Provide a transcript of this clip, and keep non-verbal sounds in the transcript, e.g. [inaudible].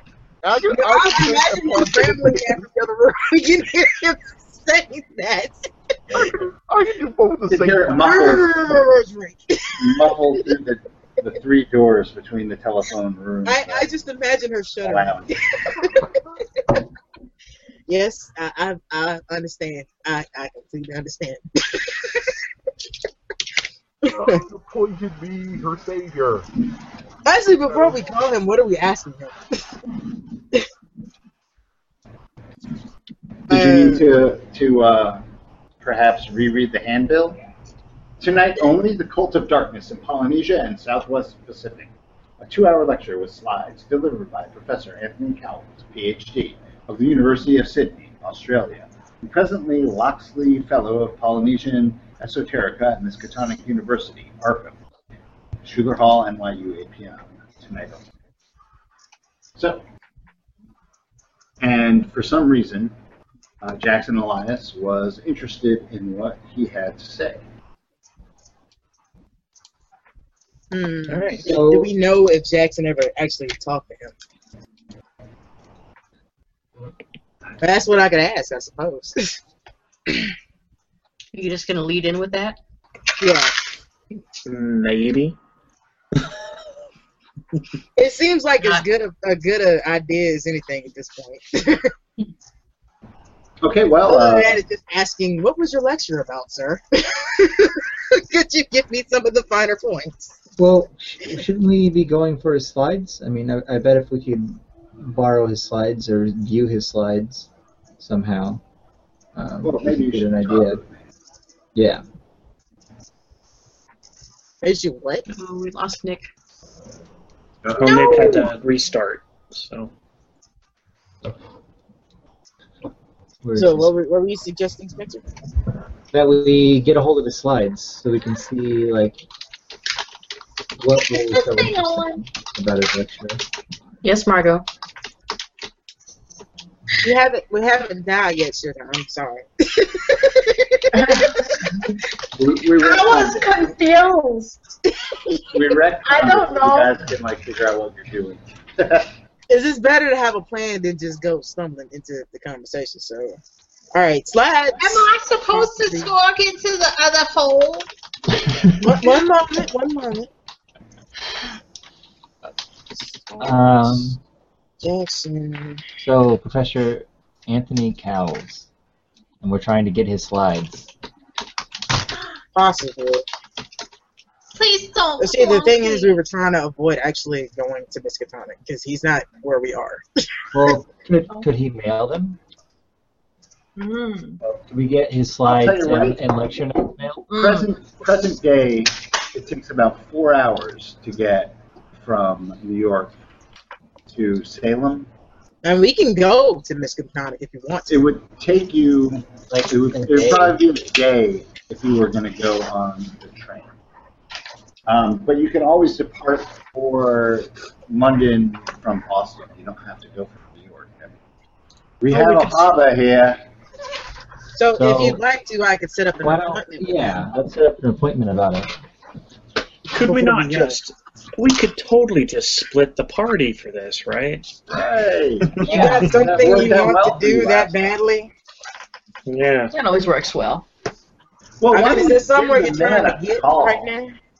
I can, I I can imagine drink your upon- family after the room. [laughs] You hear him saying that. [laughs] I can do both at the You same hear it [laughs] [laughs] time. muffled, Drink. muffled through the, the three doors between the telephone room. I, I just imagine her and the shuddering. lounge. Yes, I, I I understand. I I completely understand. You're going to be her savior. Actually, before we call him, what are we asking him? Did you Um, need to to uh, perhaps reread the handbill? Tonight only, the cult of darkness in Polynesia and Southwest Pacific. A two-hour lecture with slides delivered by Professor Anthony Cowles, PhD, of the University of Sydney, Australia, and presently Loxley Fellow of Polynesian Esoterica at Miskatonic University, Arkham, Sugar Hall, NYU, 8 p.m. tonight only. So, and for some reason, uh, Jackson Elias was interested in what he had to say. Hmm. All right. Do we know if Jackson ever actually talked to him? That's what I could ask, I suppose. [laughs] You just gonna lead in with that? yeah. Maybe. It seems like as Not- good a, a good a idea as anything at this point. [laughs] Okay, well, Other uh, than that, it's just asking, what was your lecture about, sir? [laughs] could you give me some of the finer points? [laughs] Well, sh- shouldn't we be going for his slides? I mean, I, I bet if we could borrow his slides or view his slides somehow, um, well, we maybe could you get should an talk idea. with me. Yeah. Is you what? Oh, we lost Nick. Oh, Nick had to restart. So We're So just- what were, what were you suggesting, Spencer? that we get a hold of his slides so we can see like what was so interesting about his lecture. Yes, Margot. We haven't we haven't died yet, sugar. I'm sorry. [laughs] We, we I was retconned confused. it. We retconned I don't it so know. You guys can like figure out what you're doing. [laughs] Is this better to have a plan than just go stumbling into the conversation? So, all right, slides. Am I supposed to stalk into the other hole? One, one moment, one moment. Um, Jackson. so Professor Anthony Cowles, and we're trying to get his slides. Possibly. Please don't. See, the stalk thing me. is, we were trying to avoid actually going to Miskatonic because he's not where we are. Well, could could he mail them? Mm. Could we get his I'll slides tell you what. and, and lecture notes mailed? present present day, it takes about four hours to get from New York to Salem. And we can go to Miskatonic if you want It to. would take you. Like It would, a it would day? probably be a day if you were going to go on the train. Um, but you can always depart for London from Boston. You don't have to go from New York. I mean, we Oh, have we a could- harbor here. So, if So- you'd like to, I could set up an Why don't- appointment. Yeah, let's set up an appointment about it. Could we not just? We could totally just split the party for this, right? Hey, [laughs] You got something worked you out want well for to you do that last- badly? Yeah. It always works well. Well, I Oh, why mean, is don't there you somewhere you're give the trying man to a get call? right now?